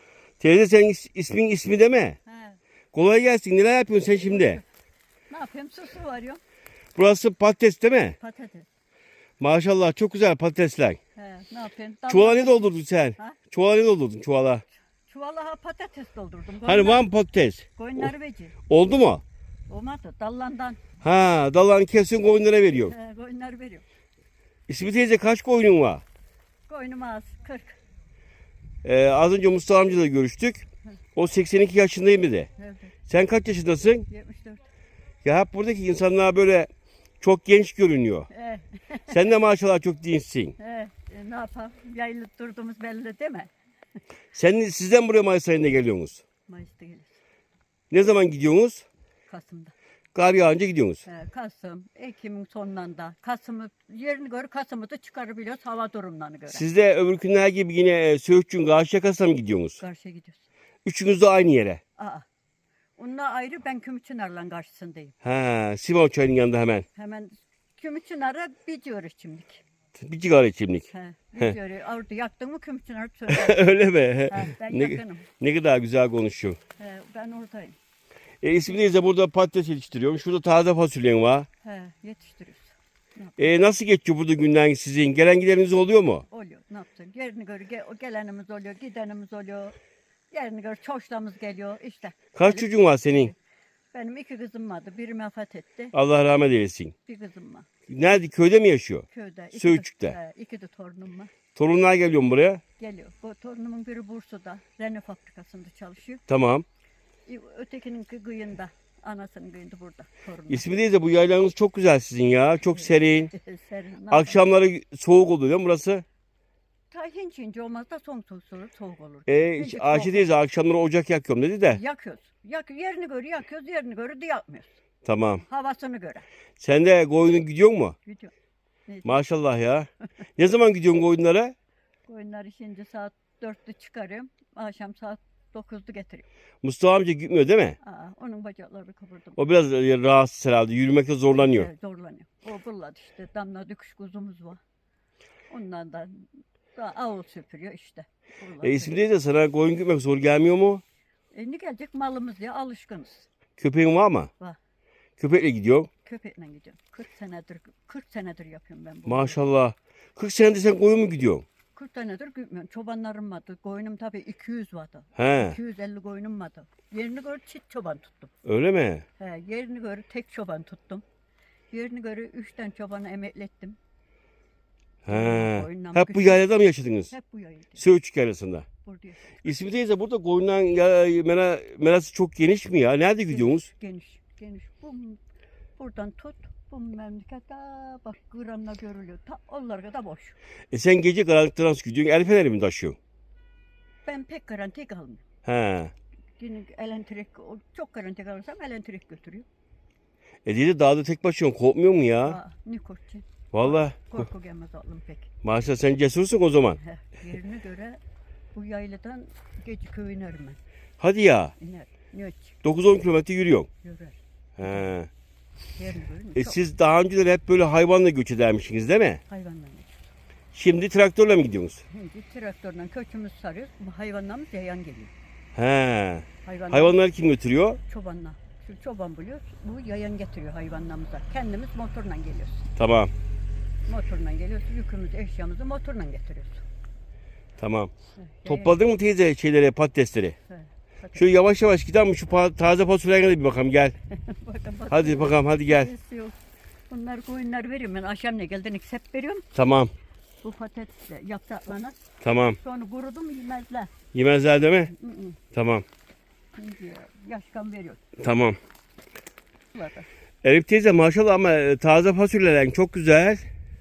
Teyze is- ismin ismi deme. He. Kolay gelsin. Neler yapıyorsun sen şimdi? Ne yapayım? Susu var yok. Burası patates değil mi? Patates. Maşallah çok güzel patatesler. He. Ne yapayım? Çuvala ne doldurdun sen? Ha? Çuvala ne doldurdun çuvala? Çuvala ha patates doldurdum. Hani var mı patates? Koyunları veci. Oldu mu? Olmadı. Dallandan. Ha dallarını kesiyorsun koyunlara veriyorsun. He, koyunları veriyorum. İsmi teyze kaç koyunun var? Koyunum az. 40. Ee, az önce Mustafa amcayla görüştük. O 82 yaşındayım dedi. Evet. Sen kaç yaşındasın? 74. Ya hep buradaki insanlar böyle çok genç görünüyor. He. Sen de maşallah çok dinçsin. He. E, ne yapalım? Yayılıp durduğumuz belli değil mi? Sen sizden buraya Mayıs ayında geliyorsunuz. Mayıs'ta gelir. Ne zaman gidiyorsunuz? Kasım'da. Kar yağınca gidiyorsunuz. He, Kasım, Ekim'in sonlarında. Kasım'ı yerini göre Kasım'ı da çıkarabiliyoruz hava durumlarına göre. Siz de öbür günler gibi yine e, Söğütçün Karşı Yakası'na mı gidiyorsunuz? Karşıya gidiyoruz. Üçünüz de aynı yere. Aa. Onunla ayrı ben Kümüçünar'la karşısındayım. Ha, Simon Çayı'nın yanında hemen. Hemen Kümüçünar'a gidiyoruz şimdilik. Bir sigara içimlik. He. Orada yaktın mı Kümüçünar söyle. Öyle mi? He, ben ne, yakınım. ne kadar güzel konuşuyor. He, ben oradayım. E, ismi neyse burada patates yetiştiriyorum. Şurada taze fasulyen var. He, yetiştiriyoruz. E, nasıl geçiyor burada günler sizin? Gelen gideniniz oluyor mu? Oluyor. Ne yaptın? Yerini göre ge- gelenimiz oluyor, gidenimiz oluyor. Yerini göre çoşlamız geliyor. İşte. Kaç çocuğun var senin? Benim iki kızım vardı. Biri vefat etti. Allah rahmet eylesin. Bir kızım var. Nerede? Köyde mi yaşıyor? Köyde. iki de- Söğütçük'te. He, iki de torunum var. Torunlar geliyor mu buraya? Geliyor. Bu torunumun biri Bursa'da. Renault fabrikasında çalışıyor. Tamam. Ötekinin kıyında. Anasının kıyında burada. Torunum. İsmi neyse bu yaylanız çok güzel sizin ya. Çok serin. Serin. Akşamları soğuk oluyor değil mi burası? Ta hinç hinç olmaz da soğuk soğuk soğuk, soğuk olur. E, Hinç hinç Ayşe soğuk teyze akşamları ocak yakıyorum dedi de. Yakıyoruz. Yak, yerini göre yakıyoruz, yerini göre de yakmıyoruz. Tamam. Havasını göre. Sen de koyuna gidiyor mu? Gidiyor. Maşallah ya. ne zaman gidiyorsun koyunlara? Koyunları şimdi saat 4'te çıkarıyorum. Akşam saat 9'da getiriyorum. Mustafa amca gitmiyor değil mi? Aa, onun bacakları kıvırdım. O biraz e, rahatsız herhalde. Yürümekte zorlanıyor. Evet, zorlanıyor. O fırladı işte. Damla döküş kuzumuz var. Ondan da daha avul süpürüyor işte. Fırladı. E, ismi neyse sana koyun gitmek zor gelmiyor mu? E, ne gelecek malımız ya alışkınız. Köpeğin var mı? Var. Köpekle gidiyor. Köpekle gidiyorum. 40 senedir 40 senedir yapıyorum ben bu. Maşallah. 40 senedir sen koyun mu gidiyorsun? 40 senedir gitmiyorum. Çobanlarım vardı. Koyunum tabii 200 vardı. He. 250 koyunum vardı. Yerini göre çift çoban tuttum. Öyle mi? He, yerini göre tek çoban tuttum. Yerini göre üçten çobanı emeklettim. He. Koyundan Hep bu küçük. yaylada mı yaşadınız? Hep bu yayıldı. Söğütçük yaylasında. Burada. İsmi teyze burada koyundan ya, mera, merası çok geniş mi ya? Nerede gidiyorsunuz? Geniş, geniş. Bu, buradan tut. Bu memleket daha bak kıranla görülüyor. Ta, onlar kadar boş. E sen gece karanlıkta nasıl gidiyorsun? El feneri mi taşıyorsun? Ben pek garanti kalmıyorum. He. Yine elentrik, o çok garanti kalırsam elentrik götürüyor. E dedi dağda tek başına korkmuyor mu ya? Aa, ne korkacağım? Vallahi Korku gelmez aklım pek. maşallah sen cesursun o zaman. Heh, yerine göre bu yayladan gece köy inerim ben. Hadi ya. İner. Ne öt? 9-10 kilometre yürüyorsun. Yürür. He. E çok siz daha önceleri hep böyle hayvanla göç edermişsiniz değil mi? hayvanla geçiyor. Şimdi traktörle mi gidiyorsunuz? Şimdi traktörle kökümüz sarıyoruz. Bu hayvanlarımız yayan geliyor. He. Hayvanlar, Hayvanları kim götürüyor? çobanla. Şu çoban buluyor. Bu yayan getiriyor hayvanlarımıza. Kendimiz motorla geliyoruz. Tamam. Motorla geliyoruz. Yükümüzü, eşyamızı motorla getiriyoruz. Tamam. Yayan- Topladın mı teyze şeyleri, patatesleri? Şöyle yavaş yavaş gidelim? Şu taze fasulyene de bir bakalım gel. bakın. Hadi bakalım hadi gel. Bunlar koyunlar veriyorum ben. Akşam ne geldiğini hep veriyorum. Tamam. Bu patatesle yapraklarına. Tamam. Sonra kurudum yemezler. Yemezler değil mi? Hı hı. Tamam. Yaşkan veriyor. Tamam. Elif teyze maşallah ama e, taze fasulyeler çok güzel.